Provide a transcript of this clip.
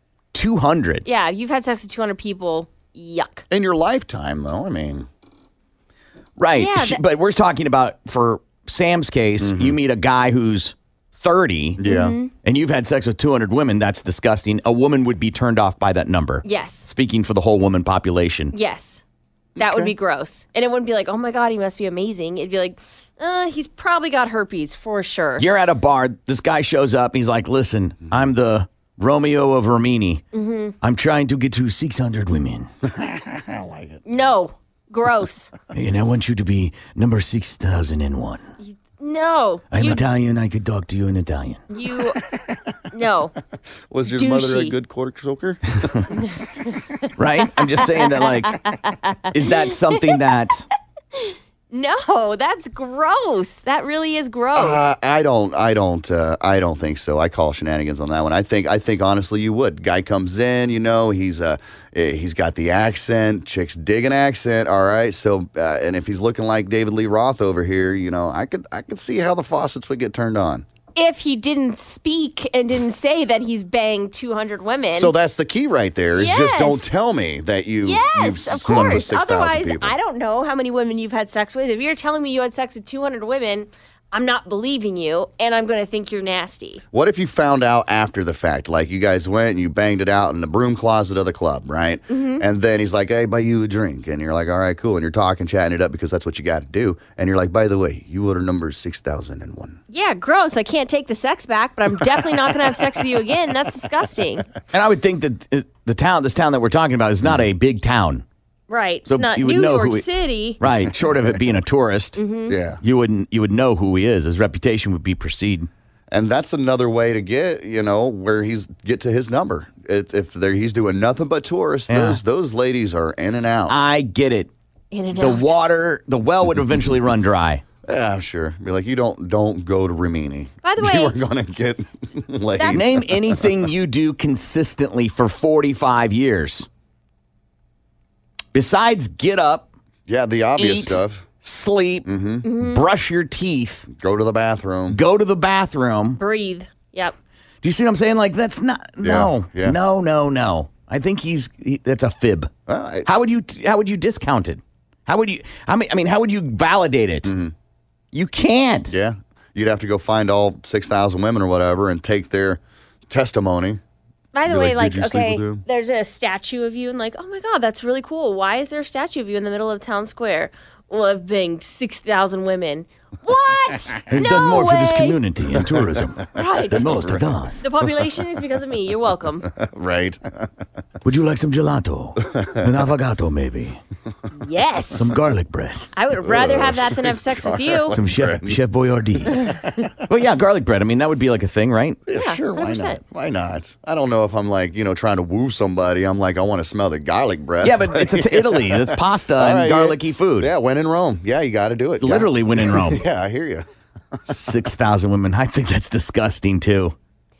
200. Yeah, you've had sex with two hundred people. Yuck. In your lifetime, though, I mean. Right. Yeah, She- that- but we're talking about for Sam's case, you meet a guy who's 30. Yeah. Mhm. And you've had sex with 200 women. That's disgusting. A woman would be turned off by that number. Yes, Speaking for the whole woman population. yes, that would be gross, and it wouldn't be like, oh my god, he must be amazing. It'd be like, uh, he's probably got herpes for sure. You're at a bar. This guy shows up. He's like, listen, I'm the Romeo of Romini. Mhm. I'm trying to get to 600 women. No, gross. and I want you to be number 6001. No, I'm Italian. I could talk to you in Italian. you. No, Was your mother a Douchey. good cork soaker? Right? I'm just saying that, like, is that something that No, that's gross. That really is gross. Uh, I don't. I don't. Uh, I don't think so. I call shenanigans on that one. I think. I think honestly, you would. Guy comes in. You know, he's uh, eh, he's got the accent. Chicks dig an accent. All right. So, uh, and if he's looking like David Lee Roth over here, you know, I could. I could see how the faucets would get turned on. if he didn't speak and didn't say that he's banged 200 women. So that's the key right there. Is Yes. just don't tell me that you. you've Yes, of slept with course. 6,000 Otherwise, people. I don't know how many women you've had sex with. If you're telling me you had sex with 200 women, I'm not believing you, and I'm going to think you're nasty. What if you found out after the fact? Like you guys went and you banged it out in the broom closet of the club, right? Mhm. And then he's like, "Hey, buy you a drink," and you're like, "All right, cool." And you're talking, chatting it up because that's what you got to do. And you're like, "By the way, you order number six thousand and one. Yeah, gross. I can't take the sex back, but I'm definitely not going to have sex with you again. That's disgusting. And I would think that uh, the town, this town that we're talking about, is not a big town, Right. So it's not you would New know who York it- City. right? Short of it being a tourist, Mm-hmm. Mhm. Yeah. you wouldn't. You would know who he is. His reputation would be perceived. And that's another way to get, you know, where he's get to his number. It, if there he's doing nothing but tourists, Yeah. those those ladies are in and out. I get it. In and the out. water, the well would eventually run dry. Yeah, I'm sure. Be like, you don't don't go to Rimini. By the you way- are gonna get laid. Name anything you do consistently for 45 years. Besides get up. Yeah, the obvious eat, stuff. Sleep, Mm-hmm. Mhm. brush your teeth, go to the bathroom. Go to the bathroom. Breathe. Yep. Do you see what I'm saying? Like that's not no. Yeah, yeah. No, no, no. I think he's he, that's a fib. Uh. how would you how would you discount it? How would you I mean I mean how would you validate it? You can't. Mm-hmm. Yeah. You'd have to go find all 6,000 women or whatever and take their testimony. By the Be way, like, "Did you sleep okay, with him?" there's a statue of you, and like, oh my god, that's really cool. Why is there a statue of you in the middle of town square? Well, I've banged six thousand women. What? I've no done more way. for this community and tourism Right. than most have done. The population is because of me. You're welcome. Right. Would you like some gelato? An affogato, maybe. Yes. Some garlic bread. I would rather have that than have sex with you. Some chef, chef Boyardee. well, yeah, garlic bread. I mean, that would be like a thing, right? Yeah, sure. Why not? 100%. Why not? I don't know if I'm like, you know, trying to woo somebody. I'm like, I want to smell the garlic breath. Yeah, but it's- it's Italy. It's pasta All and garlicky yeah. food. Yeah, when in Rome. Yeah, you got to do it. Literally when in Rome. yeah, I hear you. 6,000 women. I think that's disgusting, too.